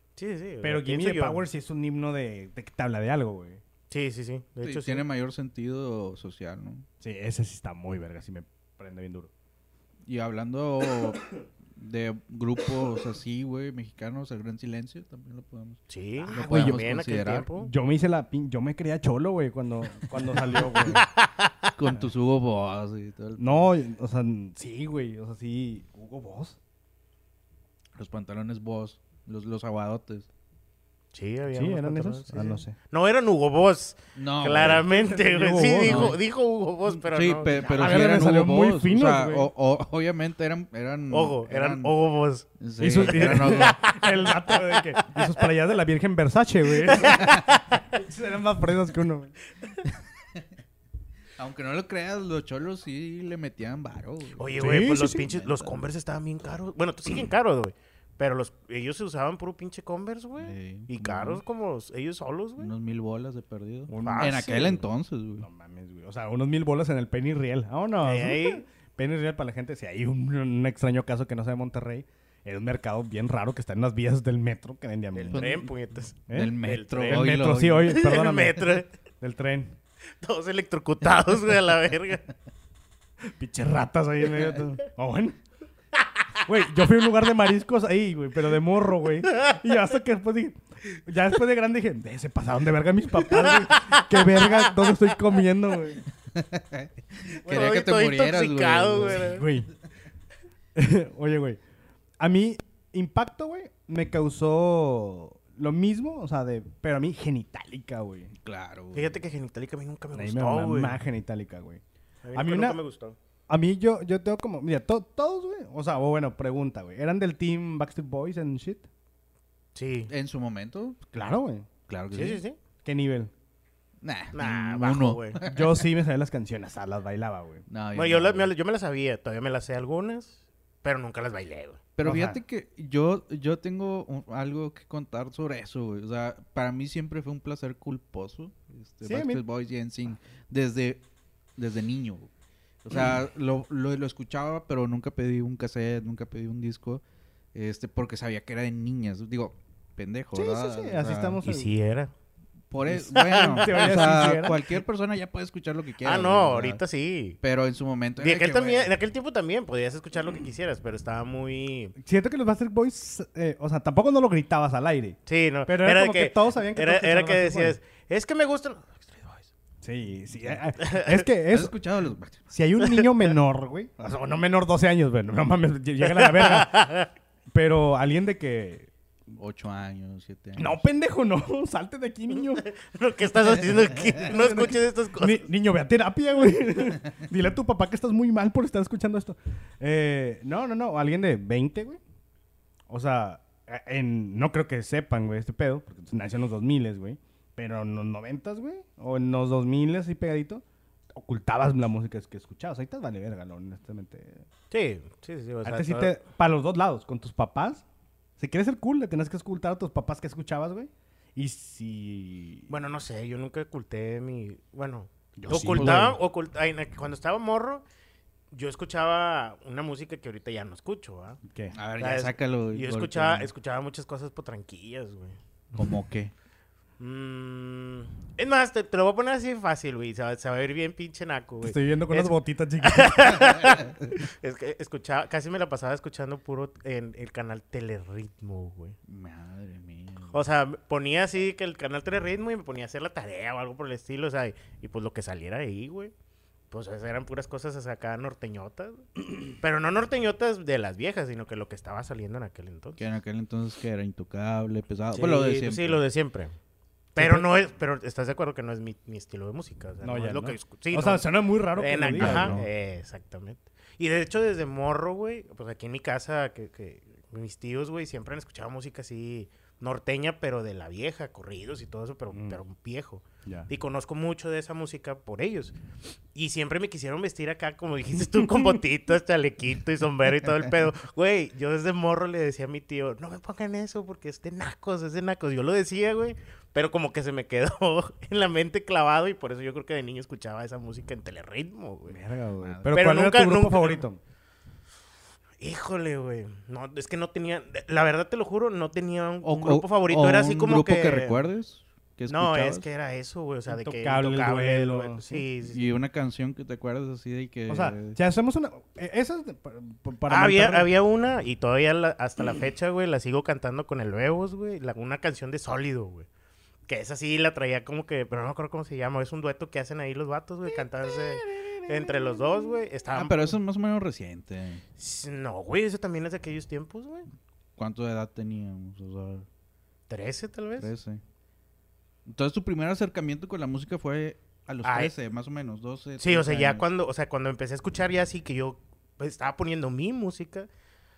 Sí, sí. o Pero sea, Gimme pienso the yo. Power sí es un himno de, de que te habla de algo, güey. Sí, sí, sí. De Sí, hecho, sí. tiene mayor sentido social, ¿no? Sí, ese sí está muy verga, sí me prende bien duro. Y hablando de grupos así, güey, mexicanos, el Gran Silencio, también lo podemos... Sí, Ah, lo güey, yo- también en aquel considerar. tiempo. Yo me hice la pin... Yo me creía cholo, güey, cuando, cuando salió, güey. Con tu Hugo Boss y todo el- No, o sea, sí, güey. O sea, sí, Hugo Boss. Los pantalones Boss, los, los aguadotes. Sí, había Sí, unos eran patrones, esos. sí, Ah, sí. no sé. No eran Hugo Boss, No. claramente, güey. Hugo Sí, Boss, dijo, no. dijo Hugo Boss, pero sí, no. pe- pero A sí ver, me eran salió Hugo muy Boss, o finos, sea, güey. o- o- obviamente eran... eran Ogo, eran Ogo Boss. sí, Y sus- eran Ogo. El dato de que esos para allá de la Virgen Versace, güey. Serán más fresas que uno, güey. Aunque no lo creas, los cholos sí le metían varo. güey. Oye, Sí, güey, pues sí, los sí. pinches, los Converse estaban bien caros. Bueno, siguen caros, güey. Pero los, ellos se usaban puro pinche Converse, güey. Sí, y cómo caros como los- ellos solos, güey. Unos mil bolas de perdido. Fácil, en aquel güey. entonces, güey. No mames, güey. O sea, unos mil bolas en el Penny Riel. Ah, no. Ey. Penny Riel para la gente. Si hay un, un extraño caso que no sea de Monterrey, era un mercado bien raro que está en las vías del metro que vendían Del mil. tren, puñetas. ¿Eh? Del Del metro. tren. Del oílo, metro, sí, oílo. oye, El perdóname. metro. eh. Del tren. Todos electrocutados, güey, a la verga. Pinche ratas ahí en medio. de todo. Ah, bueno. Güey, yo fui a un lugar de mariscos ahí, güey, pero de morro, güey. Y ya hasta que después dije, ya después de grande dije, "Eh, se pasaron de verga mis papás, güey. Qué verga, ¿dónde estoy comiendo, güey? Quería que te Todo murieras, intoxicado, güey. güey. Güey. Oye, güey. A mí, impacto, güey, me causó lo mismo, o sea, de, pero a mí genitálica, güey. Claro, güey. Fíjate que Genitalica a mí nunca me A mí me gustó, güey. mamá A genitálica, güey. mí A mí nunca una- me gustó. A mí yo, yo tengo como, mira, to- todos, güey, o sea, o bueno, pregunta, güey, ¿eran del team Backstreet Boys and shit? Sí. En su momento, Claro, güey. claro que Sí, sí. sí, sí. ¿Qué nivel? Nah, Nah, ninguno. bajo, güey. Yo sí me sabía las canciones, ah, las bailaba, güey. No, Bueno, yo, no, la- güey. me- yo me las sabía, todavía me las sé algunas, pero nunca las bailé, güey. Pero Ajá. fíjate que yo, yo tengo un- algo que contar sobre eso, güey. O sea, para mí siempre fue un placer culposo. Este, Sí, a mí- Backstreet Boys y NSYNC desde, desde niño. güey. O sea, Mm. lo, lo, lo escuchaba, pero nunca pedí un cassette, nunca pedí un disco. Este, porque sabía que era de niñas. Digo, pendejo, Sí, sí, ¿verdad? sí, O así sea, estamos. Y sí era. Por eso, bueno, o teoría sea, sincera. cualquier persona ya puede escuchar lo que quiera. Ah, no, güey, o sea, ahorita sí. Pero en su momento... De era aquel que, también, güey, en aquel tiempo también podías escuchar lo que quisieras, pero estaba muy... Siento que los Backstreet Boys, eh, o sea, tampoco no lo gritabas al aire. Sí, no. Pero era, de como que, todos sabían que era, todos era escuchaban que Backstreet decías, Boys. es que me gustan... los Backstreet Boys". Sí, sí. eh, eh, Es que ¿Has es, escuchado los Backstreet si hay un niño menor, güey, o sea, no menor 12 años, bueno, no mames, llegan a la verga. Pero alguien de que, Boys? Ocho años, siete años. no, pendejo, no, salte de aquí, niño. Lo que estás haciendo aquí, no escuches estas cosas. Ni- niño, ve a terapia, güey. Dile a tu papá que estás muy mal por estar escuchando esto. Eh, no, no, no. Alguien de 20, güey. O sea, a- en, no creo que sepan, güey, este pedo. Porque nació en los 2000, güey. Pero en los 90, güey. O en los 2000, así pegadito. Ocultabas la música que escuchabas. Ahí te vale verga, no, honestamente. Sí, sí, sí. o sea, Antes sí todo- te... Para los dos lados. Con tus papás. Si quieres ser cool, le tenías que ocultar a tus papás que escuchabas, güey. Y si... Bueno, no sé, yo nunca oculté mi... Bueno, Yo sí, ocultaba, güey. ocult- ay, na- cuando estaba morro, yo escuchaba una música que ahorita ya no escucho, ¿ah? ¿Qué? A ver, Ah, ya es- sácalo. Yo ahorita. escuchaba, escuchaba muchas cosas por tranquillas, güey. ¿Cómo qué? Mm, es más, te, te lo voy a poner así fácil, güey. Se, va- se va a ir bien pinche naco, Te güey. estoy viendo con Es- las botitas chicas. Es que escuchaba, casi me la pasaba escuchando puro en el canal Teleritmo, güey. Madre mía. O sea, me ponía así que el canal Teleritmo y me ponía a hacer la tarea o algo por el estilo, o sea, y, y pues lo que saliera de ahí, güey. Pues esas eran puras cosas o sea, acá norteñotas. güey. Pero no norteñotas de las viejas, sino que lo que estaba saliendo en aquel entonces. Que en aquel entonces que era intocable, pesado. Sí, Pues lo de sí, siempre. lo de siempre. Pero no es, pero estás de acuerdo que no es mi, mi estilo de música. O sea, No, no, ya es lo no. que escu- sí, o no. sea, suena muy raro que En lo la- digas, ajá, ¿no? eh, exactamente. Y de hecho, desde morro, güey, pues aquí en mi casa, que, que mis tíos, güey, siempre han escuchado música así norteña, pero de la vieja, corridos y todo eso, pero, Mm. pero viejo. Ya. Y conozco mucho de esa música por ellos. Y siempre me quisieron vestir acá, como dijiste tú, con botitas, chalequito y sombrero y todo el pedo. Güey, yo desde morro le decía a mi tío, no me pongan eso porque es de nacos, es de nacos. Yo lo decía, güey, pero como que se me quedó en la mente clavado y por eso yo creo que de niño escuchaba esa música en telerritmo, güey. Verga, güey. Madre. Pero, Pero ¿cuál nunca- era tu grupo nunca- favorito? Híjole, güey. No, es que no tenía, la verdad te lo juro, no tenía un, O- un grupo o- favorito. o Era así un como grupo que... que, recuerdes? Que No, escuchabas, es que era eso, güey. O sea, de que... Intocable, El el Duelo, duelo, Sí, sí, sí. Y una canción que te acuerdas así de que... O sea, si hacemos una... eh, Esa es de- pa- pa- para... Ah, había, Monterrey. había una, y todavía la- hasta la fecha, güey, la sigo cantando con el Bebos, güey. la- una canción de Sólido, güey. Que esa sí la traía como que, pero no me acuerdo cómo se llama. Es un dueto que hacen ahí los vatos, güey, cantarse entre los dos, güey. Estaban... Ah, pero eso es más o menos reciente. No, güey, eso también es de aquellos tiempos, güey. ¿Cuánto de edad teníamos? O sea, ¿13 tal vez? 13. Entonces tu primer acercamiento con la música fue a los Ay. 13, más o menos, 12. Sí, o 13 sea, ya años. cuando, o sea, cuando empecé a escuchar ya así que yo pues, estaba poniendo mi música,